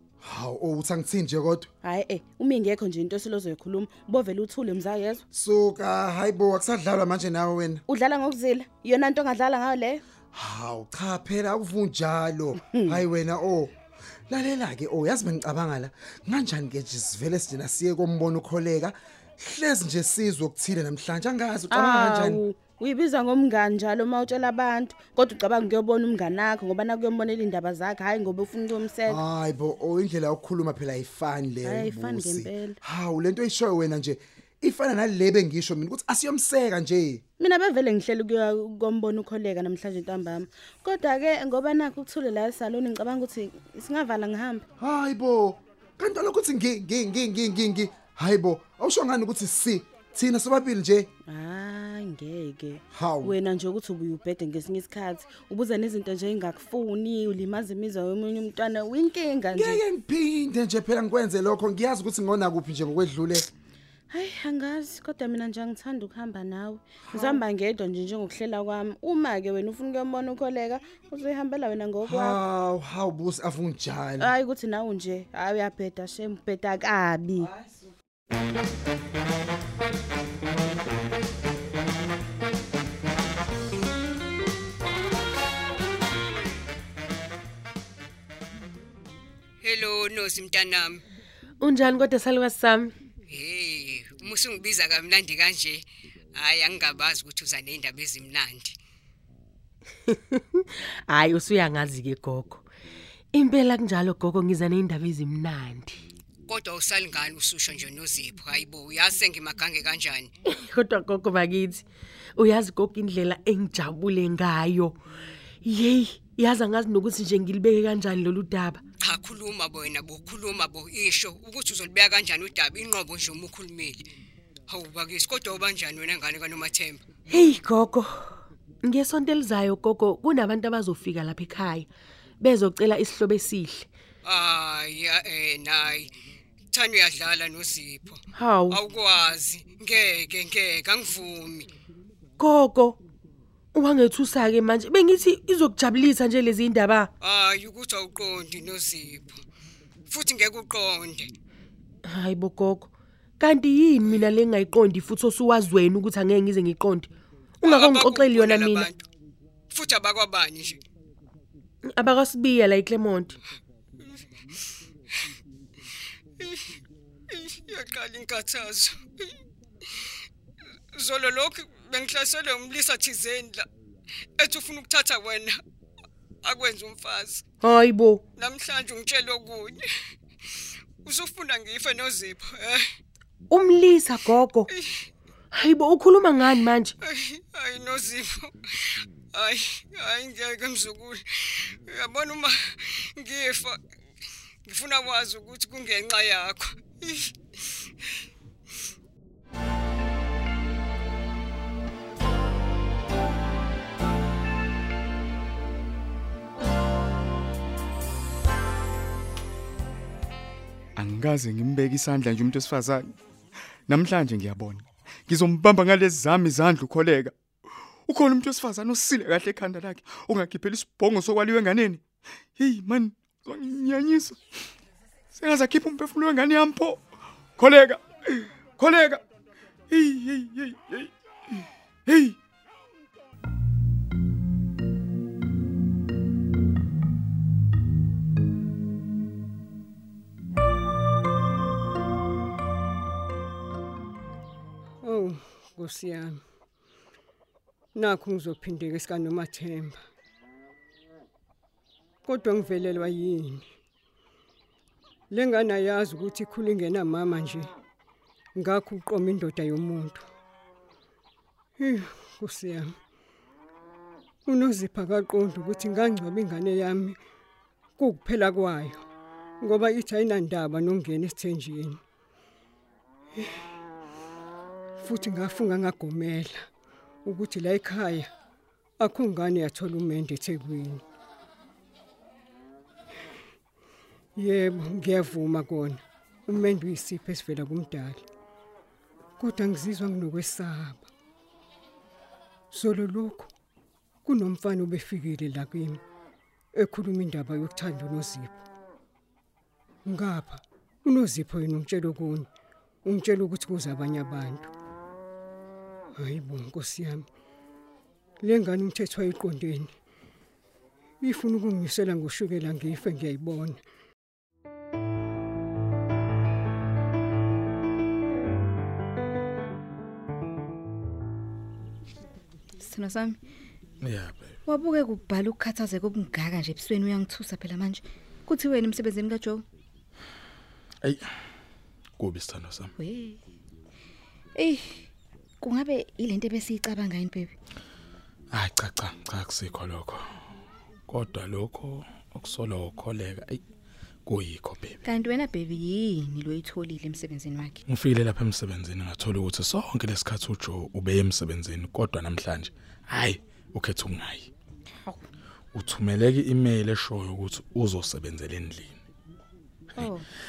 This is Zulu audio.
hawu oh uthi angithini nje kodwa Hayi eh, uma ingekho nje into esilozoyikhuluma, bovela uthule mzayezwa. suka hayibo akusadlalwa manje nawe wena Udlala ngokuzila, iyona into ongadlala ngayo leyo. hawu cha phela akuvunjalo Mhm. hayi wena oh lalela ke oh yazi bengicabanga la kanjani ke nje sivele sijina siye kombono ukholeka hlezi nje sizwe ukuthile namhlanje angazi ucabanga kanjani Awu, Ah, Uyibiza ngomngani njalo mawutshela abantu, kodwa ucabanga ukuyobona umngani wakho ngoba nakuyombonela indaba zakhe, hayi ngoba ufuna ukumseka. hayibo oh indlela yokukhuluma phela ayifani leyo Hhayi, ayifani Mbusi. ngempela. hawu lento oyishoyo wena nje ifana nalele bengisho mina ukuthi asiyomseka nje Mina bevele ngihlele ukuya kombona ukholeka namhlanje ntambama. Kodwa ke ngoba nakho ukuthule la salon ngicabanga ukuthi singavala ngihambe. hayibo kanti lokuthi ngi ngi ngi ngi ngi ngi hayibo awusho ngani ukuthi si thina sobabili nje Hayi ngeke. Hawu. Wena nje ukuthi ubuye ubhede ngesinye isikhathi, ubuza nezinto nje engakufuni, ulimaza imizwa yomunye umntwana, uyinkinga nje. ngeke ngiphinde nje phela ngikwenze lokho ngiyazi ukuthi ngona kuphi nje ngokwedlule Hayi angazi kodwa mina nje angithanda ukuhamba nawe. Ngizihamba ngedwa nje njengokuhlela kwami. Uma ke wena ufuna ukuyobona ukholeka, uzoyihambela wena ngokwakho. hawu hawu busi afunjalo Hayi ukuthi nawe nje, hayi uyabheda shem, bheda kabi. Hello Nosi mntanami. Unjani kodwa salukazi sami? Hey, musungibiza kamnandi kanje. Hayi angingabazi ukuthi uza neindaba ezimnandi. Hayi usuyangazi ke gogo. Impela kunjalo gogo ngiza neindaba ezimnandi. Kodwa usalingani ususho nje noZipho. Hayibo, uyazi sengimagange kanjani. Kodwa gogo bakithi, uyazi gogo indlela engijabule ngayo. Yey, yazi angazi nokuthi nje ngilibeke kanjani lolu daba. Cha khuluma bo wena bo khuluma bo isho ukuthi uzolibeka kanjani udaba inqobo nje uma ukhulumile. Hawu bakisi kodwa ubanjani wena ngane kaNomathemba? Hey gogo. Ngesonto elizayo gogo kunabantu abazofika lapha ekhaya bezocela isihlobo esihle. Hayi eh nayi. Thani uyadlala noZipho. Hawu Awukwazi. Ngeke ngeke angivumi. gogo. wangethusa-ke manje bengithi izokujabulisa nje lezi ndaba hayi ukuthi awuqondi nozipho futhi ngeke uqonde hayi bogogo kanti yini mina le ngayiqondi futhi osuwazi wena ukuthi angeke ngize ngiqonde ungakongixoxeli yona Abakubona mina labantu. futhi abakwabani nje abakasibiya la iclemont yaqala inkathazo zolo lokhu bengihlaselwe umlisa thizeni la ethi ufuna ukuthatha wena akwenza umfazi hayi bo namhlanje ungitshela okunye usufuna ngife nozipho eh umlisa gogo hayi bo ukhuluma ngani manje Ayi, ayi nozipho ayi ayi ngeke mzukulu uyabona uma ngifa ngifuna kwazi ukuthi kungenxa yakho angikaze ngimbeke isandla nje umuntu wesifazane namhlanje ngiyabona ngizombamba ngalezi zami izandla ukholeka ukhona umuntu wesifazane osile kahle ekhanda lakhe ongakhipheli isibhongo sokwaliwe enganeni heyi mani zonginyanyisa sengazakhipha umphefumulo wengane yami pho kholeka kholeka heyi heyi heyi heyi heyi Oh, Nkosi yami. Nakho ngizophindeka esikaNomathemba. Kodwa ngivelelwa yini? Lengana yazi ukuthi ikhulu ingena mama nje. Ngakho uqoma indoda yomuntu. Eh, Nkosi yami. Unozipha kaqondo ukuthi ngangcwaba ingane yami kukuphela kwayo. Ngoba ithi ayinandaba nokungena esithenjini. futhi ngafunga ngagomela ukuthi la ekhaya akho ngane yathola umende eThekwini. Yebo, ngiyavuma kona. Umende uyisipho esivela kumdali. Kodwa ngizizwa nginokwesaba. Solo lokho kunomfana obefikile la kimi ekhuluma indaba yokuthanda unozipho. Ngapha unozipho yena umtshela okunye. Ungitshela ukuthi kuza abanye abantu. Hayibo Nkosi yami. Le ngane umthethwa iqondeni. Ifuna ukungisela ngoshukela ngife ngiyayibona. Sithina sami. Yeah babe. Wabuke kubhala ukukhathazeka obungaka nje ebusweni uyangithusa phela manje. Kuthi wena emsebenzini kaJoe? Ey. Kubi sithando sami. We. Eh, kungabe ilento ebesiyicabanga yini baby? Hayi cha cha cha kusikho lokho. Kodwa lokho okusolo ukholeka ey kuyikho babe. Kanti wena baby yini lo yitholile emsebenzini wakhe? Ngifile lapha emsebenzini ngathola ukuthi sonke lesikhathi uJo ube emsebenzini kodwa namhlanje hayi ukhetha ungayi. Hawu. Uthumeleke i-email eshoyo ukuthi uzosebenzela endlini. Oh,